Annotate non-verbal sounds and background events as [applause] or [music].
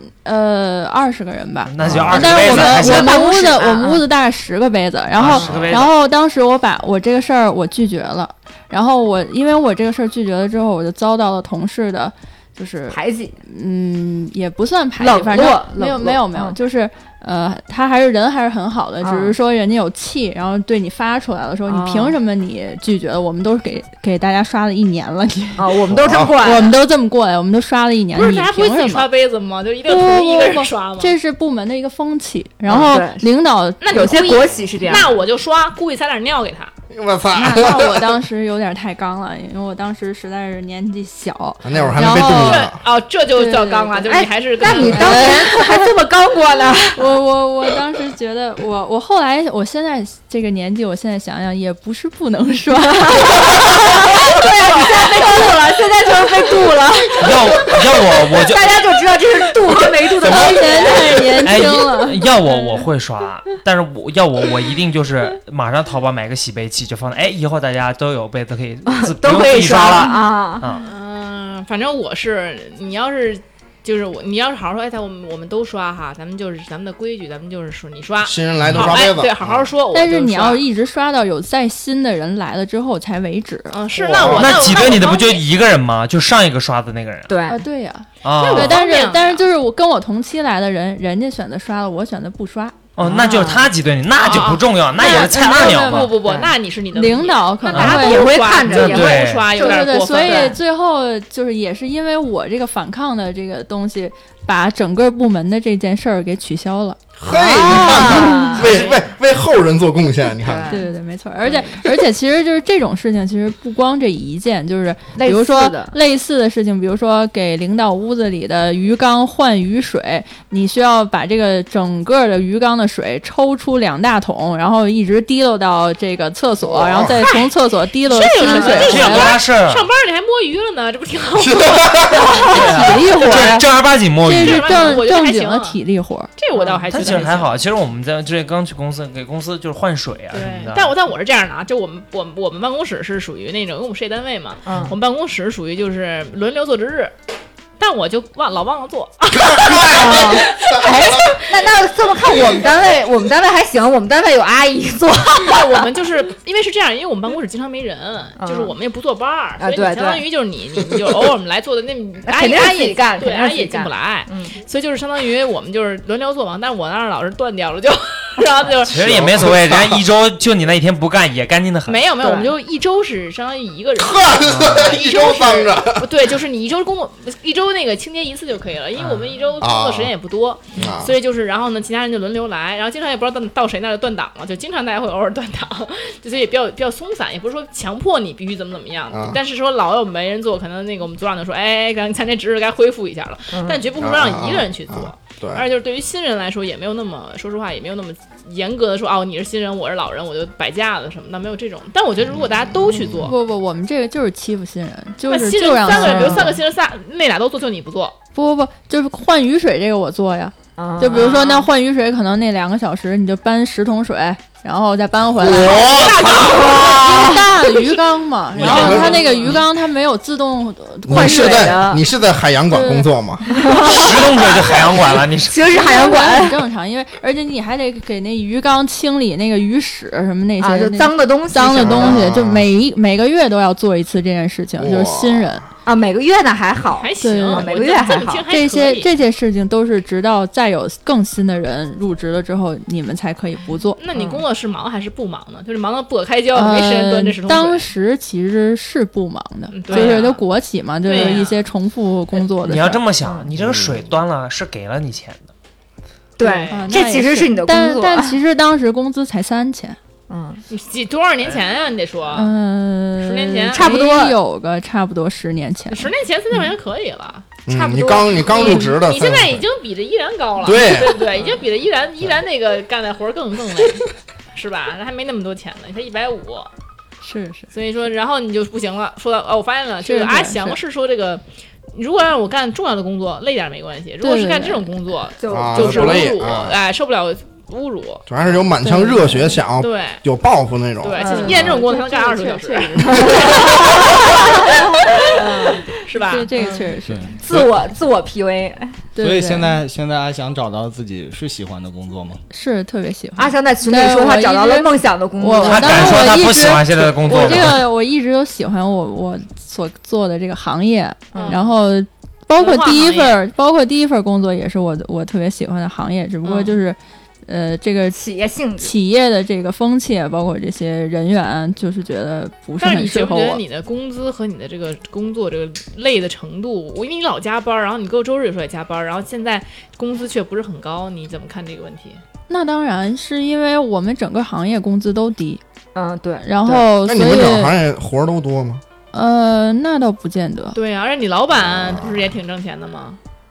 呃，二十个人吧。那就二但十杯子，啊是我们还行我办们公屋室子啊我们屋子大概十个杯子，然啊后十个杯子然后当时我把我这个事儿我拒绝了，然后我因为我这个事儿拒绝了之后，我就遭到了同事的，就是排挤，嗯，也不算排冷挤，落反正冷没有落没有没有，嗯就是呃，他还是人还是很好的，只嗯是说人家有气，然后对你发出来了，说哦你凭什么你拒绝了？我们都是给给大家刷了一年了， [laughs] 你啊，我们都是这么过来的，我们都这么过来，我们都刷了一年，不是你大家不凭会自己什刷么？杯子吗？就一定不同一个不人不刷吗？这是部门的一个风气，然嗯后对领导那你有些故意啊国企是这样，那我就刷，故意撒点尿给他。我操！那那 [laughs] 我当时有点太刚了，因为我当时实在是年纪 [laughs] 小，那会儿还没被冻然后着这呢。哦，这就叫刚了，对就是对对哎你还是跟那你当 [laughs] 年还这么刚过 [laughs] 呢？我我我当时觉得我，我后来，我现在这个年纪，我现在想想也不是不能刷，对啊，你现在被渡了，现在就是 [laughs] 被渡了，要要我我就大家就知道这是渡和 [laughs] 没 [laughs] 渡的当区年太别。年哎轻了。，要我我会刷，但是我要我我一定就是马上淘宝买个洗杯器，就放在哎，以后大家都有杯子可以自都可以刷刷啊！嗯，反正我是，你要是就是我，你要是好好说，哎，咱我们我们都刷哈，咱们就是咱们的规矩，咱们就是说你刷，新人来都好刷哎杯子，啊对，好嗯好 [laughs] 说。我但是就你刷要一直刷到有再新的人来了之后才为止嗯是那我那我挤兑你的我不就方便一个人吗？就上一个刷的那个人对，啊，对呀、啊那我对，方但便是啊但是就是我跟我同期来的人，人家选择刷了，我选择不刷，哦，那就是他挤兑你，那就不重要，那也是菜那二那不鸟嘛。不不对，那你是你的领导可那能大家会也都会刷看着你也不会刷，有对点对对，过所分。嗯以最后就是也是因为我这个反抗的这个东西，把整个部门的这件事儿给取消了。嘿，你啊看啊看，为为为后人做贡献，你看嗯看。对对对，没错。而且而且，其实就是这种事情，其实不光这一件，就是比类如说似的类似的事情，比如说给领导屋子里的鱼缸换雨水，你需要把这个整个的鱼缸的水抽出两大桶，然后一直滴漏到这个厕所，然后再从厕所滴漏这有清什么水这这有回多来。大事儿？啊上班你还摸鱼了呢，这不挺 [laughs] 好吗？ [laughs] [laughs] 体力活这是呀，啊正儿八经摸啊这鱼。是我正觉得还正行经的体力活。这我倒还觉他得其实还行。好，其实我们在这刚去公司给公司就是换水啊对什么，的。但我但我是这样的啊，就我们我们我们办公室是属于那种，因为我们事业单位嘛，嗯我，们办公室属于就是轮流做值日，但我就忘老忘了做， [laughs] 哎，那那这么看，我们单位我们单位还行，我们单位有阿姨做，但我们就是因为是这样，因为我们办公室经常没人，就是我们也不坐班儿，所以你嗯啊对相当于就是你你你就偶尔我们来做的那阿肯姨定是阿自己姨干对肯定是阿自姨己也进不干来，嗯所以就是相当于我们就是轮流做嘛，但是我那儿老是断掉了就， [laughs] 然后 [laughs] 就是其实也没所谓，人家一周就你那一天不干也干净的很。没有没有，对我们就一周是相当于一个 [laughs] 人，一周脏 [laughs] 着，不对，就是你一周工作一周那个清洁一次就可以了，因为我们一周工作时间也不多，嗯啊所以就是然后呢，其他人就轮流来，然后经常也不知道到到谁那儿就断档了，就经常大家会偶尔断档， [laughs] 就所以比较比较松散，也不是说强迫你必须怎么怎么样，啊但是说老有没人做，可能那个我们组长就说，哎，咱咱这值日该恢复一下了，但绝不会让一个人去做。啊啊啊对，而且就是对于新人来说，也没有那么说实话，也没有那么严格的说哦，你是新人，我是老人，我就摆架子什么的，没有这种。但我觉得如果大家都去做，不不，我们这个就是欺负新人，就那是新就人让三个人，他比如们三个新人仨，那俩都做，就你不做，不不不，就是换雨水这个我做呀。就比如说，那换雨水可能那两个小时你就搬十桶水，然后再搬回来。哦因为大的鱼缸嘛，然后它那个鱼缸它没有自动你换水是在的，你是在海洋馆工作吗？十桶水就海洋馆了，你是其实是嗯海洋馆很正常，因为而且你还得给那鱼缸清理那个鱼屎什么那些、啊，就那脏的东西，脏的东西，啊就每一每个月都要做一次这件事情，就是新人啊，每个月呢还好，还行对，我每觉个得月这还么好听还这可些以这些事情都是直到再有更新的人入职了之后，你们才可以不做。那你工作是忙还是不忙呢？就是忙到不可开交，没时间嗯呃端着石，头当时其实是不忙的，嗯就对呀是都国企嘛，就对啊是呀一些重复工作的事儿。你要这么想，你这个水端了是给了你钱的，对啊，那这哎也其实是是你的工但作，啊但其实当时工资才三千，嗯，你几多少年前啊呀？你得说，嗯，十年前差不多没有个差不多十年前，十年前三千块钱可以了。差嗯，不你多刚你刚入职的，你现在已经比这依然高了，嗯对对不对，已经比这依然依然那个干的活儿更更累， [laughs] 是吧？那还没那么多钱呢，你才一百五，是是，所以说，然后你就不行了。说到哦，我发现了，是这个阿是翔是是说这个，如果让我干重要的工作，累点儿没关系；如果是干这种工作，就啊就那是不累侮辱，啊哎，受不了侮辱。主要是有满腔热血，想要对有抱负那种。对，嗯像燕这种工作才能干二十个小时，是吧？这这个确实是，自我自我 PUA。对所对以现在现在阿翔找到自己是喜欢的工作吗？是特别喜欢。啊阿翔在群里对说我他一找到了直梦想的工我作，他当时敢说我他一不直喜欢现在的工作我吗？这个我一直都喜欢我我所做的这个行业，嗯然后包括文化第一行业份，包括第一份工作也是我的我特别喜欢的行业，只不过嗯就是，呃，这个企业性质。企业的这个风气，啊包括这些人员，啊就是觉得不是但是很你觉适不合觉得我。你的工资和你的这个工作这个累的程度？我因为你老加班儿，然后你给我周日的时候也加班儿，然后现在工资却不是很高，你怎么看这个问题？那当然是因为我们整个行业工资都低，嗯，对，然后那所你们以整行业活儿都多吗？呃，那倒不见得。对呀、而且你老板不是也挺挣钱的吗？